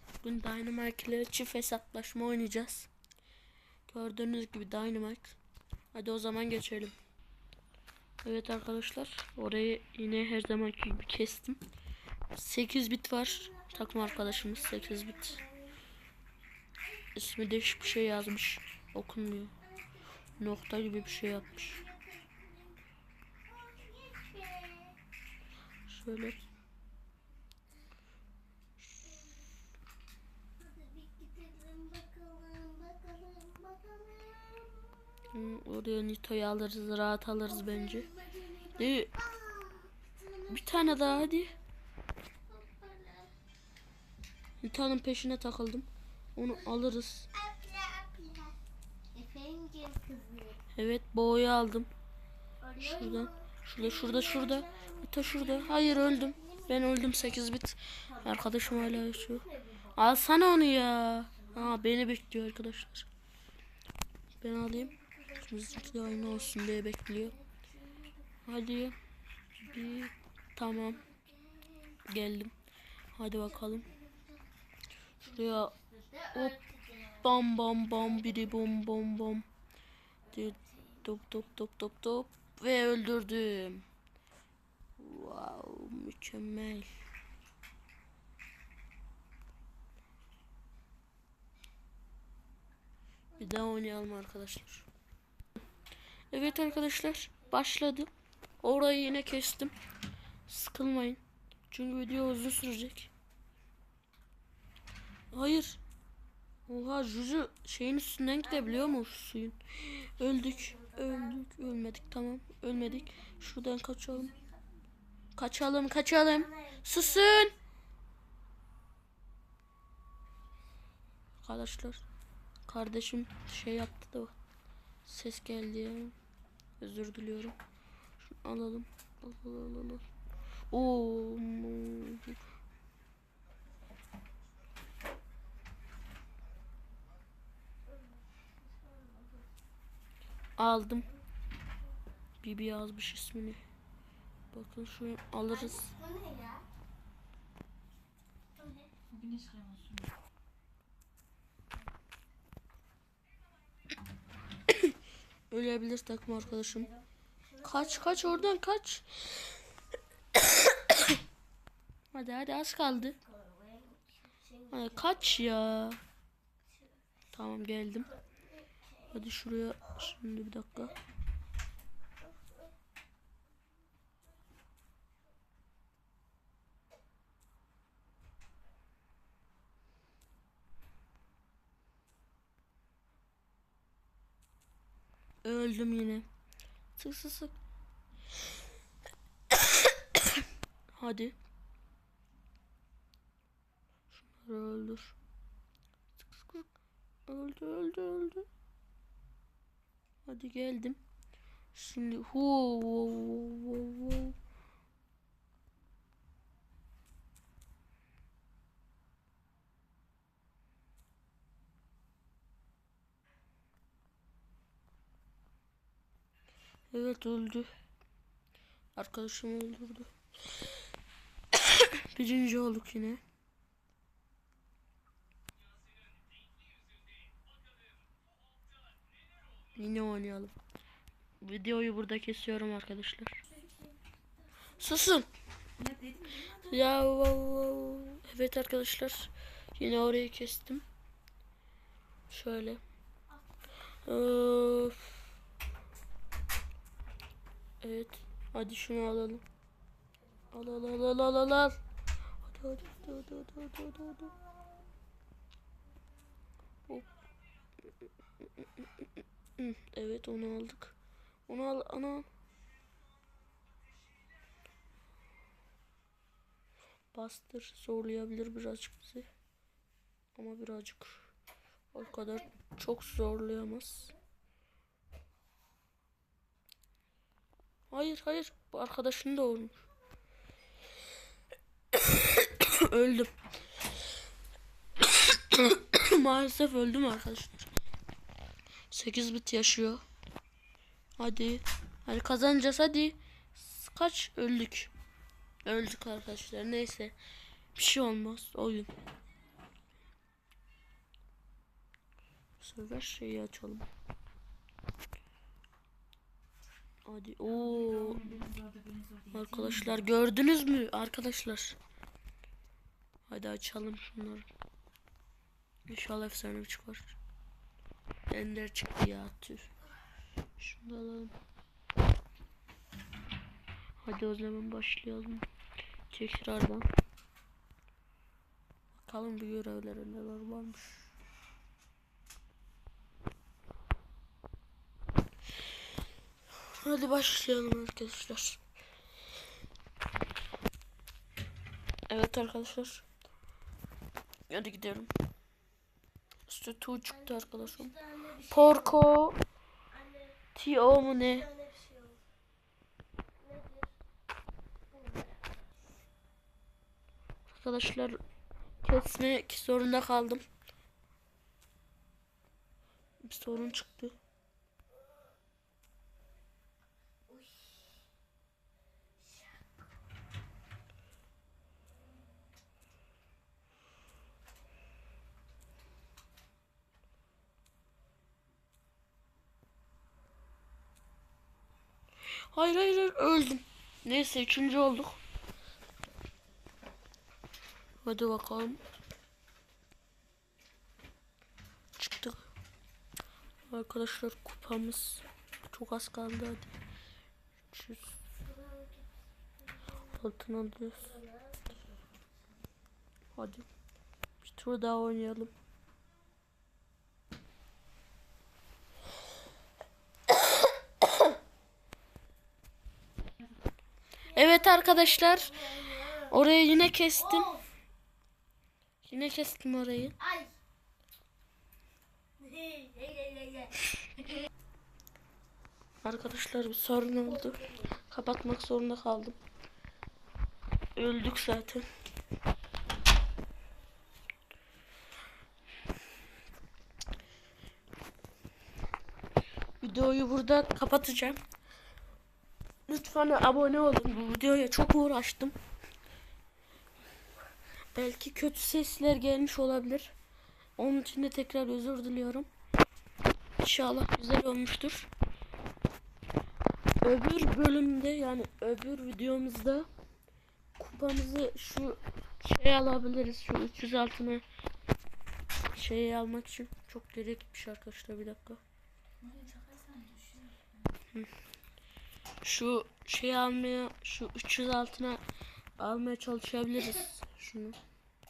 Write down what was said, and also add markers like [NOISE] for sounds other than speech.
Bugün Dynamite ile çift hesaplaşma oynayacağız. Gördüğünüz gibi Dynamite. Hadi o zaman geçelim. Evet arkadaşlar orayı yine her zamanki gibi kestim. 8 bit var. Takım arkadaşımız 8 bit. İsmi değişik bir şey yazmış. Okunmuyor. Nokta gibi bir şey yapmış. Şöyle Bakalım, bakalım, bakalım. Oraya Nito'yu alırız, rahat alırız bence. Değil. Bir tane daha hadi. Nito'nun peşine takıldım. Onu alırız. Evet boğayı aldım. Şuradan. Şurada şurada şurada. Nito şurada. Hayır öldüm. Ben öldüm 8 bit. Arkadaşım hala yaşıyor. Alsana onu ya. Aa beni bekliyor arkadaşlar. Ben alayım. Müzik de aynı olsun diye bekliyor. Hadi. Bir tamam. Geldim. Hadi bakalım. Şuraya hop bam bam bam biri bom bom bom. Top top top top top ve öldürdüm. Wow mükemmel. Bir daha oynayalım arkadaşlar. Evet arkadaşlar başladı. Orayı yine kestim. Sıkılmayın. Çünkü video uzun sürecek. Hayır. Oha Juju şeyin üstünden gidebiliyor mu suyun? Öldük. Öldük. Ölmedik tamam. Ölmedik. Şuradan kaçalım. Kaçalım kaçalım. Susun. Arkadaşlar. Kardeşim şey yaptı da ses geldi ya. Özür diliyorum. Şunu alalım. Al al al al. al. Oo. Aldım. Bibi yazmış ismini. Bakın şunu alırız. Bu ne ya? Güneş kreması. Ölebilir takım arkadaşım. Kaç kaç oradan kaç. [COUGHS] hadi hadi az kaldı. Hadi kaç ya. Tamam geldim. Hadi şuraya şimdi bir dakika. Öldüm yine. Sık sık sık. [COUGHS] Hadi. Şunları öldür. Sık sık sık. Öldü öldü öldü. Hadi geldim. Şimdi hu hu hu hu Evet öldü. Arkadaşım öldürdü. [COUGHS] Birinci olduk yine. Yine oynayalım. Videoyu burada kesiyorum arkadaşlar. Susun. Ya evet arkadaşlar. Yine orayı kestim. Şöyle. Öf. Evet. Hadi şunu alalım. Al al al al al al. Hadi hadi hadi hadi hadi hadi hadi. hadi. Evet onu aldık. Onu al ana. Bastır zorlayabilir birazcık bizi. Ama birazcık o kadar çok zorlayamaz. Hayır hayır bu arkadaşını da vurmuş. [COUGHS] Öldüm. [COUGHS] Maalesef öldüm arkadaşlar. 8 bit yaşıyor. Hadi. Hadi kazanacağız hadi. Kaç öldük. Öldük arkadaşlar. Neyse. Bir şey olmaz. Oyun. Bu şeyi açalım. Hadi. Orada. Arkadaşlar gördünüz mü arkadaşlar? Hadi açalım şunları. İnşallah efsane çıkar. Ender çıktı ya tüh. Şunu alalım. Hadi o zaman başlayalım. Tekrardan. Bakalım bir görevlere neler varmış. Hadi başlayalım arkadaşlar. Evet arkadaşlar. Hadi gidelim. İşte tu çıktı arkadaşım. Porco Tio mu ne? Arkadaşlar kesmek zorunda kaldım. Bir sorun çıktı. Hayır hayır hayır öldüm. Neyse üçüncü olduk. Hadi bakalım. Çıktık. Arkadaşlar kupamız çok az kaldı hadi. 300 altın alıyoruz. Hadi. Bir tur daha oynayalım. Evet arkadaşlar. Orayı yine kestim. Yine kestim orayı. Arkadaşlar bir sorun oldu. Kapatmak zorunda kaldım. Öldük zaten. Videoyu burada kapatacağım. Lütfen abone olun. Bu videoya çok uğraştım. Belki kötü sesler gelmiş olabilir. Onun için de tekrar özür diliyorum. İnşallah güzel olmuştur. Öbür bölümde yani öbür videomuzda kupamızı şu şey alabiliriz. Şu 300 altına şeyi almak için çok gerekmiş arkadaşlar bir dakika. Düşüyor. Şu şey almaya şu 300 altına almaya çalışabiliriz şunu.